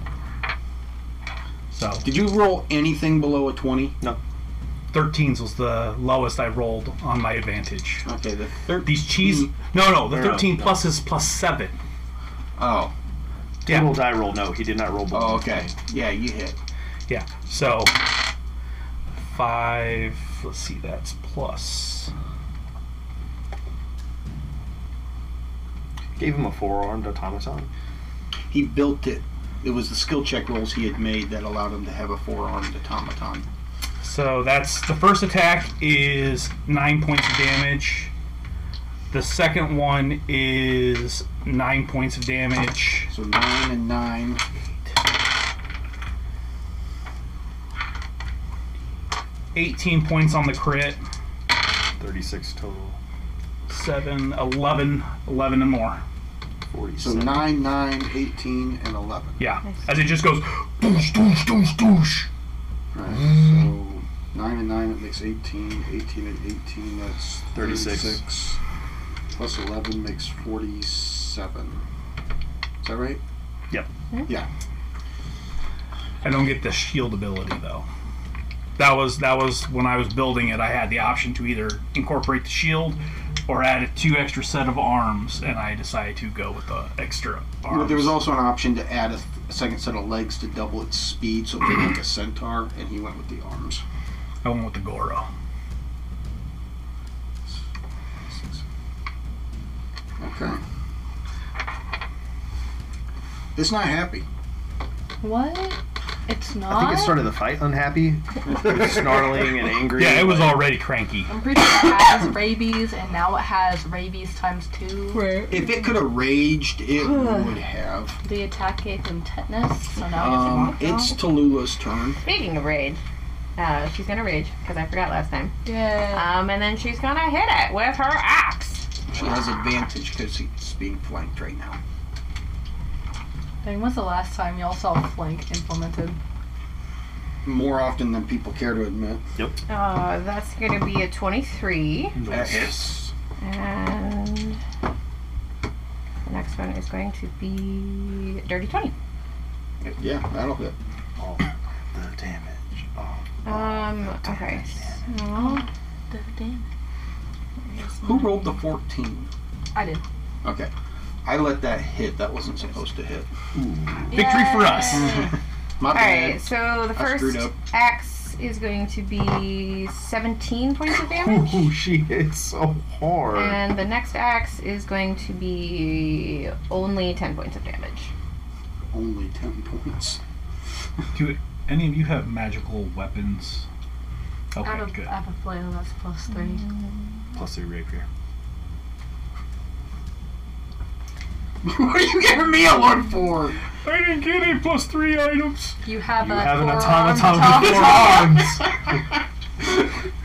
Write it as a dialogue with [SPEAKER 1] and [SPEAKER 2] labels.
[SPEAKER 1] So
[SPEAKER 2] Did you roll anything below a 20?
[SPEAKER 1] 13s was the lowest I rolled on my advantage.
[SPEAKER 2] Okay, the third.
[SPEAKER 1] These cheese. No, no, the
[SPEAKER 3] No, no,
[SPEAKER 1] 13
[SPEAKER 3] no.
[SPEAKER 1] plus is plus 7.
[SPEAKER 2] Oh,
[SPEAKER 3] Total die roll. No, he did not roll.
[SPEAKER 2] oh, okay. Yeah, you hit.
[SPEAKER 1] Yeah. So 5. Let's see, that's plus.
[SPEAKER 3] Gave him a four-armed automaton.
[SPEAKER 2] He built it. It was the skill check rolls he had made that allowed him to have a four armed automaton.
[SPEAKER 1] So that's the first attack is 9 points of damage. The second one is 9 points of damage.
[SPEAKER 2] So nine and nine. Eight.
[SPEAKER 1] 18 points on the crit.
[SPEAKER 3] Thirty-six total.
[SPEAKER 1] 7, 11, 11 and more.
[SPEAKER 2] So
[SPEAKER 3] Forty-seven.
[SPEAKER 2] nine, nine, 18, and 11.
[SPEAKER 1] Yeah, as it just goes doosh, doosh, doosh, doosh.
[SPEAKER 2] Right. So nine and nine, that makes 18. 18 and 18, that's
[SPEAKER 3] 36.
[SPEAKER 2] 36. Plus 11 makes 47. Is that right?
[SPEAKER 1] Yep.
[SPEAKER 2] Yeah.
[SPEAKER 1] I don't get the shield ability though. That was that was when I was building it. I had the option to either incorporate the shield or add a two extra set of arms, and I decided to go with the extra arms.
[SPEAKER 2] But there was also an option to add a, th- a second set of legs to double its speed, so it looked like a centaur, and he went with the arms.
[SPEAKER 1] I went with the Goro.
[SPEAKER 2] Okay. It's not happy.
[SPEAKER 4] What? It's not.
[SPEAKER 3] I think it started the fight unhappy, snarling and angry.
[SPEAKER 1] Yeah, it was already cranky.
[SPEAKER 4] I'm pretty sure it has rabies, and now it has rabies times two.
[SPEAKER 2] If it could have raged, it would have.
[SPEAKER 4] The attack gave him tetanus, so now
[SPEAKER 2] Um,
[SPEAKER 4] it
[SPEAKER 2] it's
[SPEAKER 4] gets knocked
[SPEAKER 2] Tallulah's turn.
[SPEAKER 5] Speaking of rage, uh, she's gonna rage because I forgot last time.
[SPEAKER 4] out. Yeah.
[SPEAKER 5] Um, and then she's gonna hit it with her axe.
[SPEAKER 2] She has advantage because he's being flanked right now.
[SPEAKER 4] Dang, when's Uh, the last time y'all saw flank implemented?
[SPEAKER 2] More often than people care to admit.
[SPEAKER 5] Uh, that's gonna be a 23,
[SPEAKER 2] That hits.
[SPEAKER 5] and the next one is going to be dirty 20.
[SPEAKER 2] Yeah, that'll hit.
[SPEAKER 3] all the damage. all
[SPEAKER 5] Um, okay. So,
[SPEAKER 2] Who rolled the 14?
[SPEAKER 4] I did.
[SPEAKER 2] Okay. I let that hit. That wasn't supposed to hit.
[SPEAKER 1] Victory for us.
[SPEAKER 2] My bad.
[SPEAKER 5] alright, so the
[SPEAKER 2] I screwed
[SPEAKER 5] first
[SPEAKER 2] up.
[SPEAKER 5] axe is going to be 17 points of damage.
[SPEAKER 3] Ooh, she hits so hard.
[SPEAKER 5] And the next axe is going to be only 10 points of damage.
[SPEAKER 2] Only 10 points.
[SPEAKER 1] Do any of you have magical weapons? Okay,
[SPEAKER 4] Out of
[SPEAKER 1] good.
[SPEAKER 4] apple flail, that's plus three.
[SPEAKER 3] Plus a rapier.
[SPEAKER 2] what are you giving me a one for?
[SPEAKER 1] I didn't get it. Plus three items.
[SPEAKER 4] You have
[SPEAKER 3] You
[SPEAKER 4] a
[SPEAKER 3] have an
[SPEAKER 4] forearm
[SPEAKER 3] automaton
[SPEAKER 4] top-
[SPEAKER 3] with four arms.